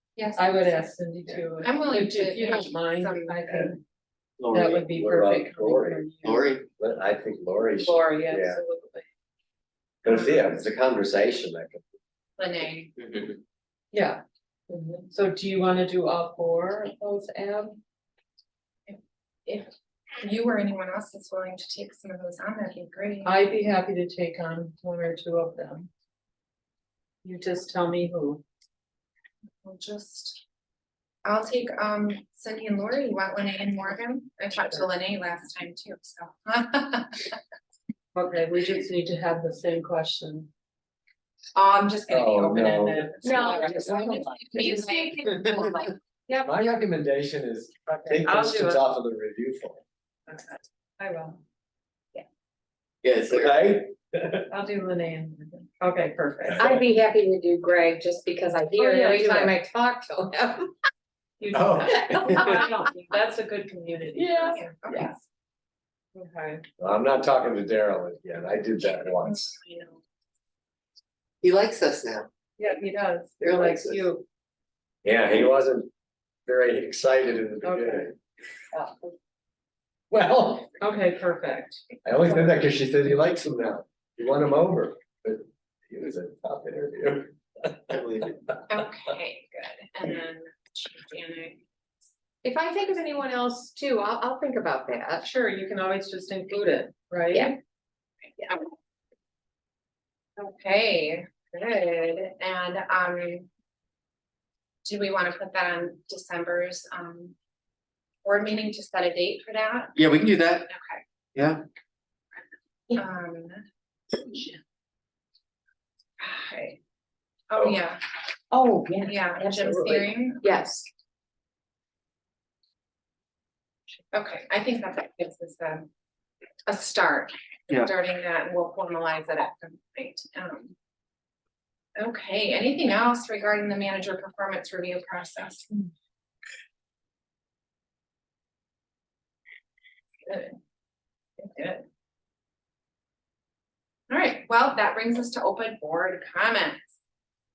Yes. I would ask Cindy too. if- I'm willing if- to If you don't add mind, some- I think that Lori, would be what about perfect. coming Lori, from you. Lori, but I think Lori should, Lori, yeah. absolutely. but if, yeah, if it's a conversation, I Lene, could. Yeah. Mhm. So do you wanna do all four of those, Ab? you or anyone else that's willing to take some of those on, that'd be great. I'd be happy to take on one or two of them. You just tell me who. We'll just. I'll take um Cindy and Lori, you want Lene and Morgan? I talked to Lene last time too, so. Oh, Okay, we just need to have the same question. I'm just gonna be Oh, open ended. No. You think My recommendation is take I'll do questions it. off of the review form, I will. Yes, okay? I'll do Lynn. Okay, perfect. I'd be happy to do Greg, just because I hear Oh, it yeah, every do time it. I talk to him. You do Oh. that. I don't- That's a good community. Yeah. Okay. Okay. I'm not talking to Daryl again, I did that once. he likes us now. Yeah, he does. They're They're like like this. you. Yeah, he wasn't very excited in the Okay. beginning. Well, Okay, perfect. I only said that because she said he likes him now, he won him over, but he was a tough interview. I believe it. Okay, good, and then Chief Janet. If I think of anyone else too, I'll, I'll think about that. Sure, you can always just include it, right? Yeah. Okay, good, and, um. Do we wanna put that on December's, um. Board meeting to set a date for that? Yeah, we can do that. Okay. Yeah. Yeah. Um. Hi. Oh, Oh. yeah, Oh, yeah. yeah, Jim's absolutely. hearing, Yes, okay, I think that that gives us a. A start, Yeah. starting that, and we'll formalize it at some point, um. Okay, anything else regarding the manager performance review process? Good. Good. All right, well, that brings us to open board comments.